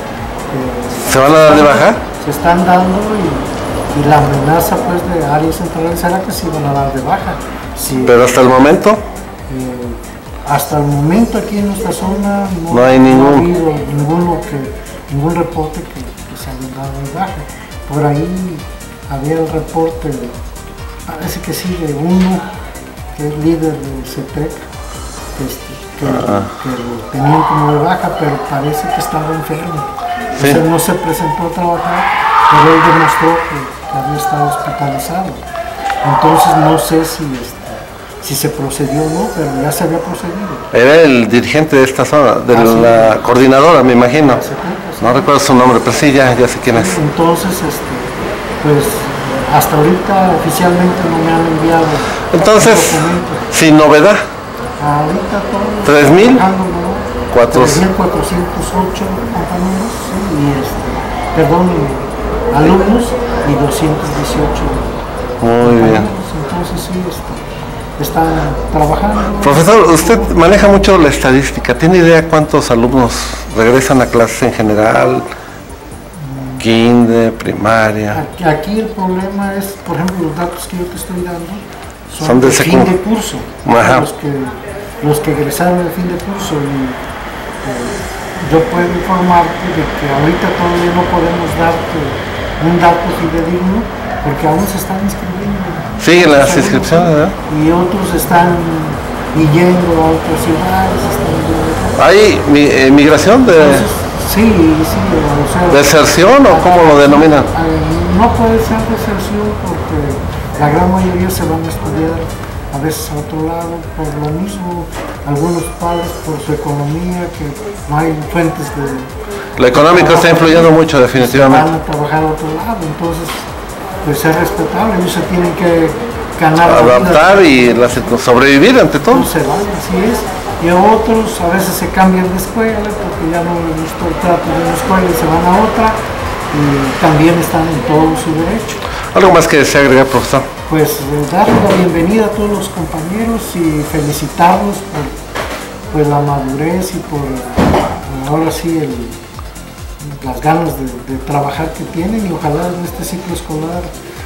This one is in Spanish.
que ¿Se van a dar de baja? Se están dando y, y la amenaza pues de áreas centrales era que se iban a dar de baja. Pero hasta el momento eh, hasta el momento aquí en nuestra zona no, No hay no ningún- ha habido ninguno que, ningún reporte que, que se haya dado de baja. Por ahí había el reporte, parece que sí, de uno que es líder del CETEC, que, este, que, Ah. que lo tenían como de baja, pero parece que estaba enfermo. Sí. O sea, no se presentó a trabajar, pero él demostró que, que había estado hospitalizado. Entonces no sé si, este, si se procedió o no, pero ya se había procedido. Era el dirigente de esta zona, de Ah, sí. la coordinadora, me imagino. No recuerdo su nombre, pero sí, ya, ya sé quién es. Entonces, este, pues hasta ahorita oficialmente no me han enviado. Entonces, sin novedad, Ahorita todo. 3,000, trabajando, ¿no? cuatro- 3.408 compañeros, y este, perdón, alumnos y 218 Muy bien. Entonces, sí, este, están trabajando. Profesor, usted maneja mucho la estadística. ¿Tiene idea cuántos alumnos regresan a clases en general? Kinder, primaria. Aquí, aquí el problema es, por ejemplo, los datos que yo te estoy dando son, Son de de fin de curso. Ajá. Los que, los que egresaron de fin de curso. Y, eh, yo puedo informarte de que ahorita todavía no podemos darte un dato fidedigno porque aún se están inscribiendo. Siguen las inscripciones, ¿verdad? Y otros están yendo a otras ciudades. Están ¿Hay mi- eh, migración de Sí, sí, o sea, deserción o cómo lo denominan? eh, no puede ser deserción porque la gran mayoría se van a estudiar a veces a otro lado por lo mismo, algunos padres por su economía, que no hay fuentes de... Lo económico está influyendo mucho Van definitivamente. a trabajar a otro lado, entonces pues es respetable, ellos se tienen que ganar. Adaptar y la- sobrevivir ante todo. No se van, así es. Y a otros a veces se cambian de escuela porque ya no les gustó el trato de una escuela y se van a otra y también están en todo su derecho. Algo más que desea agregar, profesor. Pues eh, darle la bienvenida a todos los compañeros y felicitarlos por pues, la madurez y por ahora sí el- las ganas de, de trabajar que tienen y ojalá en este ciclo escolar